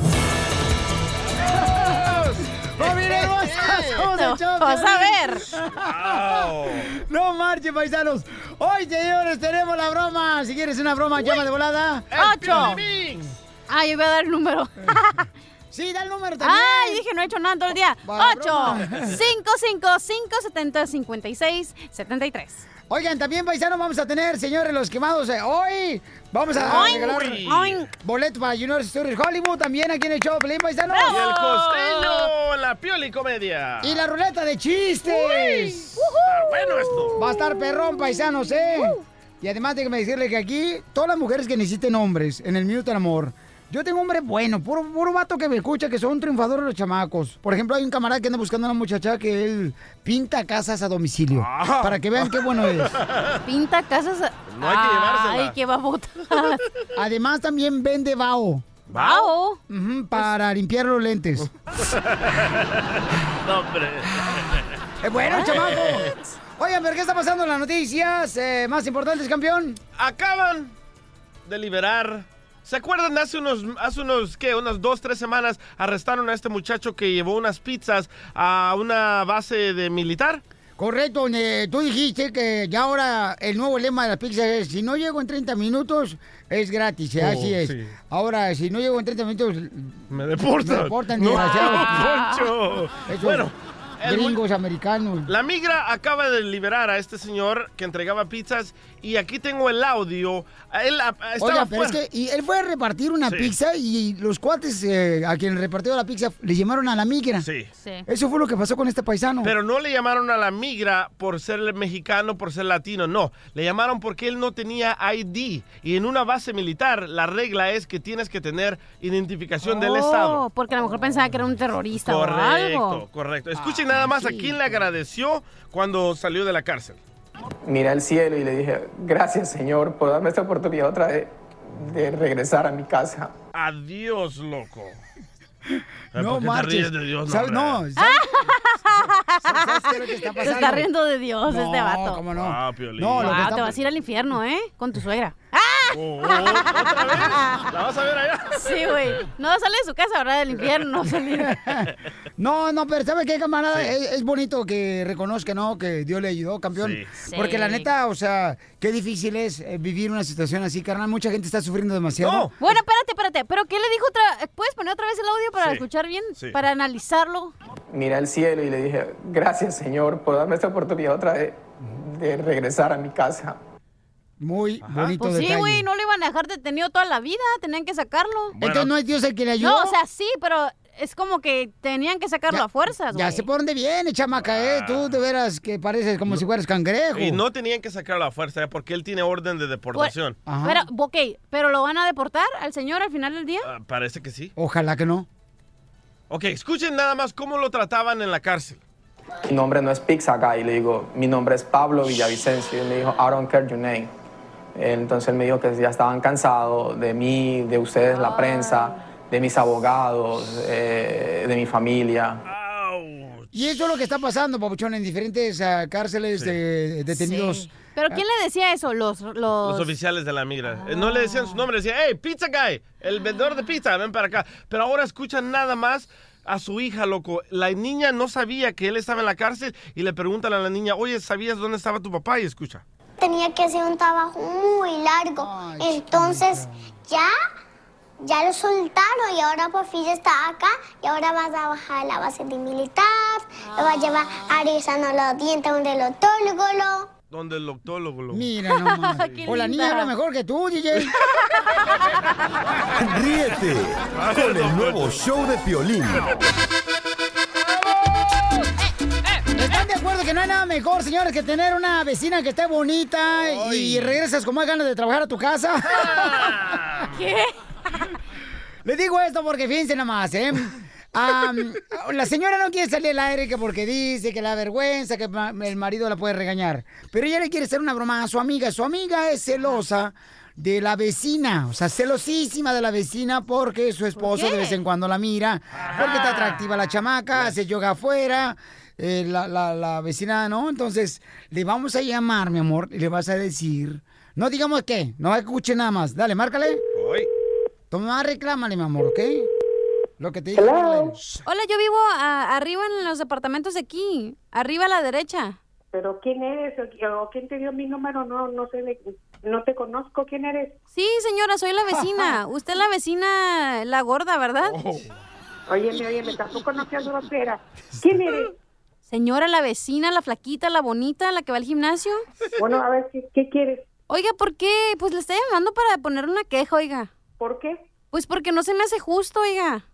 ¡Familia hermosa! ¡Somos el No, show de vas a Piolín! ver. ¡No marche, paisanos! Hoy, señores, tenemos la broma. Si quieres una broma, llama de volada. Ocho. Ah, yo voy a dar el número. Sí, da el número también. Ay, dije, no he hecho nada todo el día. Va, 8, 5, 5, 5, 70, 56, 73. Oigan, también, paisanos, vamos a tener, señores, los quemados. eh, hoy vamos a Oink, regalar oink. boleto para Junior Stories Hollywood también aquí en el show, de Piolín, paisanos. ¡Bravo! Y el costeño, la pioli comedia. Y la Ah, ruleta de chistes. Está bueno esto. ¡Uh! Va a estar perrón, paisanos, ¿eh? Y además déjeme decirle que aquí, todas las mujeres que necesiten hombres en el Minuto del Amor, yo tengo hombre bueno, puro, puro vato que me escucha, que son triunfadores los chamacos. Por ejemplo, hay un camarada que anda buscando a una muchacha que él pinta casas a domicilio. Para que vean qué bueno es. Pinta casas. a- Ah. No hay que llevársela. Ay, qué babota. Además, también vende vaho Wow. ujú, para limpiar los lentes. No, hombre. Es bueno, chamaco. Oigan, pero ¿qué está pasando en las noticias eh, más importantes, campeón? Acaban de liberar. ¿Se acuerdan? de Hace unos, hace unos, ¿qué? Unas dos, tres semanas arrestaron a este muchacho que llevó unas pizzas a una base de militar. Correcto, donde tú dijiste que ya ahora el nuevo lema de las pizzas es, si no llego en 30 minutos, es gratis, ¿eh? Oh, así es. sí. Ahora, si no llego en 30 minutos, Me deportan. Me deportan, no, desgraciado. Poncho. esos Bueno, el mu- gringos americanos. La migra acaba de liberar a este señor que entregaba pizzas y aquí tengo el audio. Él ah, ah, estaba Oiga, pero es fuera. que y él fue a repartir una Sí. pizza y los cuates eh, a quien repartió la pizza le llamaron a la migra. Sí. Sí. Eso fue lo que pasó con este paisano. Pero no le llamaron a la migra por ser mexicano, por ser latino, no. Le llamaron porque él no tenía ID. Y en una base militar la regla es que tienes que tener identificación del Oh, Estado. Porque a lo mejor pensaba que era un terrorista o Correcto, algo. correcto. Escuchen nada más a quién le agradeció cuando salió de la cárcel. miré al cielo y le dije, gracias Señor por darme esta oportunidad otra vez de regresar a mi casa. Adiós, loco. Ay, no ¿por qué te marches. ríes de Dios, no, ¿Sabes? No, hombre? ¿sabes? ¿sabes qué es lo que está Ah. Se pasando? está riendo de Dios no, este vato. cómo no. Ah, Piolín. No, lo que Guau, está- te vas a ir al infierno, ¿eh? Con tu suegra. Oh, oh, ¿Otra vez? ¿La vas a ver allá? Sí, güey. No sale de su casa, ahora del infierno. salir. No, no, pero ¿sabes qué, camarada? Es, es bonito que reconozca, ¿no? Que Dios le ayudó, campeón. Sí. Sí. Porque la neta, o sea, qué difícil es eh, vivir una situación así, carnal. Mucha gente está sufriendo demasiado. No. Bueno, espérate, espérate. ¿Pero qué le dijo otra? ¿Puedes poner otra vez el audio para Sí, escuchar bien? sí. Para analizarlo. Miré al cielo y le dije, gracias Señor por darme esta oportunidad otra vez de regresar a mi casa. Muy bonito Pues sí, detalle. güey, no lo iban a dejar detenido toda la vida, tenían que sacarlo. Entonces no es Dios el que le ayudó. No, o sea, sí, pero es como que tenían que sacarlo a fuerzas, Ya güey. sé por dónde viene, chamaca, ¿eh? Tú de veras que pareces como si fueras cangrejo. Ah. Y no tenían que sacarlo a la fuerza ¿eh? porque él tiene orden de Por- deportación. Ajá. Pues, Pero, ok, ¿pero lo van a deportar al señor al final del día? Ah, parece que sí. Ojalá que no. Ok, escuchen nada más cómo lo trataban en la cárcel. Mi nombre no es Pizza Guy, le digo, mi nombre es Pablo Villavicencio. Y él me dijo, I don't care your name. Entonces él me dijo que ya estaban cansados de mí, de ustedes, Ah. la prensa, de mis abogados, eh, de mi familia. Y eso es lo que está pasando, papuchón, en diferentes ah, cárceles de detenidos. Sí. ¿Pero quién le decía eso? Los, los... Los oficiales de la migra. Eh, No le decían su nombre, decían, hey, Pizza Guy, el vendedor de pizza, ven para acá. Pero ahora escuchan nada más a su hija, loco. La niña no sabía que él estaba en la cárcel y le preguntan a la niña, oye, ¿sabías dónde estaba tu papá? Y escucha. tenía que hacer un trabajo muy largo. Entonces ya, ya lo soltaron y ahora por fin ya está acá y ahora va a trabajar en la base de militar, lo va a llevar a revisarnos los dientes a un odontólogo. Donde el octólogo, loco. Mira nomás. Qué o la niña linda. habla mejor que tú, DJ. Ríete con el nuevo show de Piolín. ¿Están de acuerdo que no hay nada mejor, señores, que tener una vecina que esté bonita y regresas con más ganas de trabajar a tu casa? Ah. ¿Qué? Les digo esto porque fíjense nomás, ¿eh? am, la señora no quiere salir al aire que porque dice que la vergüenza, que ma- el marido la puede regañar. Pero ella le quiere hacer una broma a su amiga. Su amiga es celosa de la vecina, o sea, celosísima de la vecina porque su esposo de vez en cuando la mira, porque está atractiva la chamaca, hace yoga afuera, eh, la, la- la vecina, ¿no? Entonces, le vamos a llamar, mi amor, y le vas a decir, no digamos qué, no escuche nada más, dale, márcale. Hoy. Toma, reclámale, mi amor, ¿ok? Lo que te dije. Hello. Marlene. Hola, yo vivo ah, arriba en los departamentos de aquí, arriba a la derecha. ¿Pero quién eres? ¿O o quién te dio mi número? No, no sé, de- no te conozco. ¿Quién eres? Sí, señora, soy la vecina. Usted es la vecina, la gorda, ¿verdad? Óyeme, óyeme, tampoco no seas grosera. ¿Quién eres? Señora, la vecina, la flaquita, la bonita, la que va al gimnasio. Bueno, a ver, ¿qué, qué quieres? Oiga, ¿por qué? Pues le estoy llamando para poner una queja, oiga. ¿Por qué? Pues porque no se me hace justo, oiga.